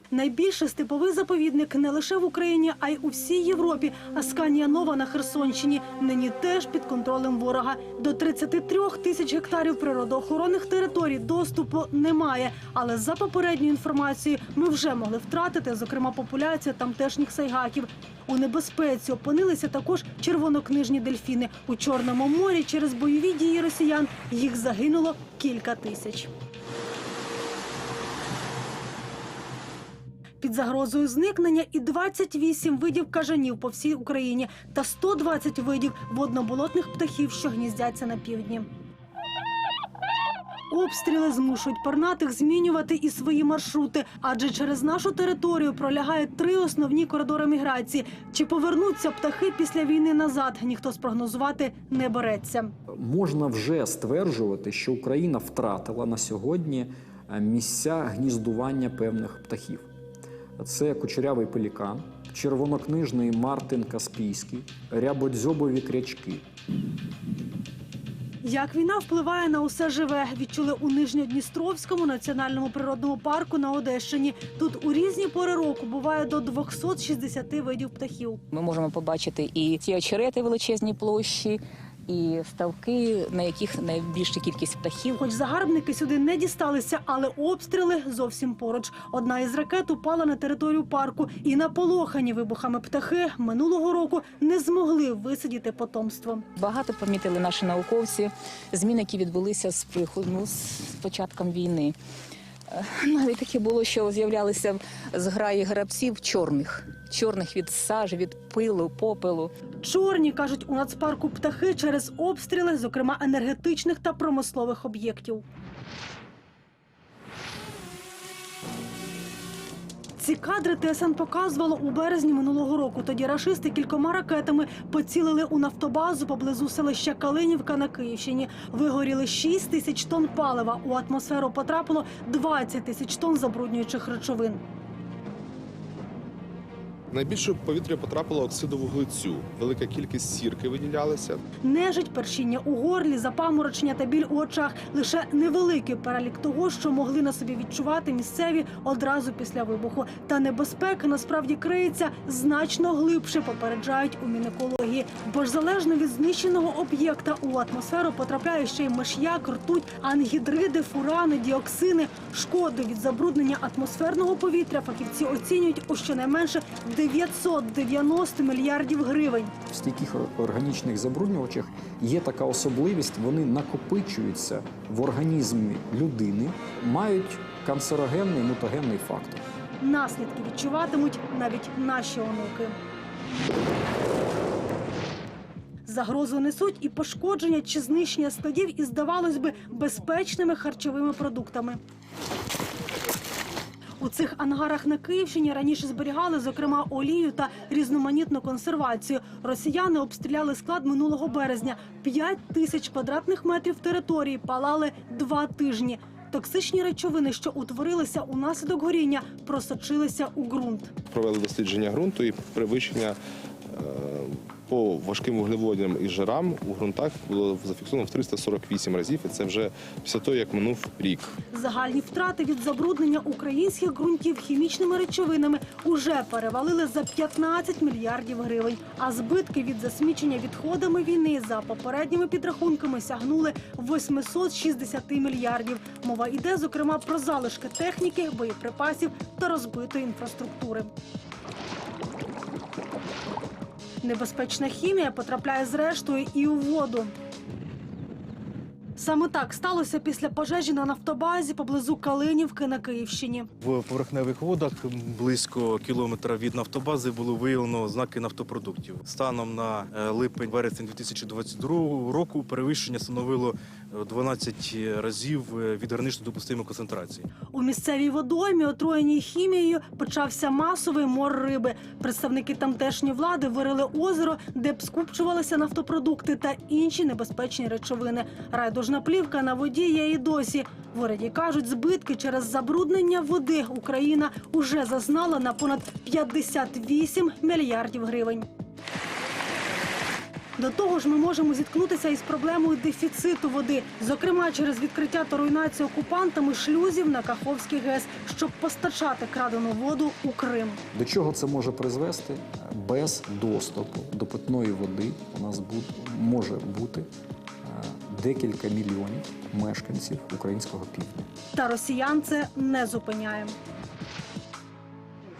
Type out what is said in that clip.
Найбільший степовий заповідник не лише в Україні, а й у всій Європі. Асканія Нова на Херсонщині нині теж під контролем ворога. До 33 тисяч гектарів природоохоронних територій доступу немає. Але за попередньою інформацією ми вже могли втратити, зокрема, популяцію тамтешніх сайгаків. У небезпеці опинилися також червонокнижні дельфіни у Чорному морі. Через бойові дії росіян їх загинуло кілька тисяч. Під загрозою зникнення і 28 видів кажанів по всій Україні та 120 видів водноболотних птахів, що гніздяться на півдні. Обстріли змушують пернатих змінювати і свої маршрути, адже через нашу територію пролягають три основні коридори міграції. Чи повернуться птахи після війни назад? Ніхто спрогнозувати не береться. Можна вже стверджувати, що Україна втратила на сьогодні місця гніздування певних птахів. Це кучерявий пелікан, червонокнижний мартин каспійський, рябодзьобові крячки. Як війна впливає на усе живе, відчули у Нижньодністровському національному природному парку на Одещині. Тут у різні пори року буває до 260 видів птахів. Ми можемо побачити і ті очерети величезні площі, і ставки, на яких найбільша кількість птахів. Хоч загарбники сюди не дісталися, але обстріли зовсім поруч. Одна із ракет упала на територію парку, і наполохані вибухами птахи минулого року не змогли висидіти потомство. Багато помітили наші науковці зміни, які відбулися з приходу ну, з початком війни. Е, Навіть таке було, що з'являлися зграї грабців чорних, чорних від сажі, від пилу, попелу. Чорні кажуть у нацпарку птахи через обстріли, зокрема енергетичних та промислових об'єктів. Ці кадри ТСН показувало у березні минулого року. Тоді рашисти кількома ракетами поцілили у нафтобазу поблизу селища Калинівка на Київщині. Вигоріли 6 тисяч тонн палива. У атмосферу потрапило 20 тисяч тонн забруднюючих речовин. Найбільше повітря потрапило оксиду вуглецю. Велика кількість сірки виділялася. Нежить, першіння у горлі, запаморочення та біль у очах лише невеликий перелік того, що могли на собі відчувати місцеві одразу після вибуху. Та небезпека насправді криється значно глибше, попереджають у мінекології. Бо ж залежно від знищеного об'єкта у атмосферу потрапляє ще й миш'як, ртуть, ангідриди, фурани, діоксини. Шкоду від забруднення атмосферного повітря фахівці оцінюють у щонайменше 990 мільярдів гривень. В стійких органічних забруднювачах є така особливість, вони накопичуються в організмі людини, мають канцерогенний мутагенний фактор. Наслідки відчуватимуть навіть наші онуки. Загрозу несуть і пошкодження чи знищення складів із, здавалось би, безпечними харчовими продуктами. У цих ангарах на Київщині раніше зберігали, зокрема, олію та різноманітну консервацію. Росіяни обстріляли склад минулого березня. П'ять тисяч квадратних метрів території палали два тижні. Токсичні речовини, що утворилися унаслідок горіння, просочилися у ґрунт. Провели дослідження ґрунту і перевищення е, по важким вуглеводням і жирам у ґрунтах було зафіксовано в 348 разів. І це вже після того, як минув рік. Загальні втрати від забруднення українських ґрунтів хімічними речовинами уже перевалили за 15 мільярдів гривень. А збитки від засмічення відходами війни за попередніми підрахунками сягнули 860 мільярдів. Мова йде зокрема про залишки техніки, боєприпасів та розбитої інфраструктури. Небезпечна хімія потрапляє зрештою і у воду. Саме так сталося після пожежі на нафтобазі поблизу Калинівки на Київщині. В поверхневих водах близько кілометра від нафтобази було виявлено знаки нафтопродуктів. Станом на е, липень-вересень 2022 року перевищення становило 12 разів е, від гранично допустимої концентрації. У місцевій водоймі, отруєній хімією, почався масовий мор риби. Представники тамтешньої влади вирили озеро, де б скупчувалися нафтопродукти та інші небезпечні речовини. Райдужна плівка на воді є і досі. В уряді кажуть, збитки через забруднення води Україна уже зазнала на понад 58 мільярдів гривень. До того ж, ми можемо зіткнутися із проблемою дефіциту води, зокрема через відкриття та руйнацію окупантами шлюзів на Каховський ГЕС, щоб постачати крадену воду у Крим. До чого це може призвести? Без доступу до питної води у нас може бути е, декілька мільйонів мешканців українського півдня. Та росіян це не зупиняє.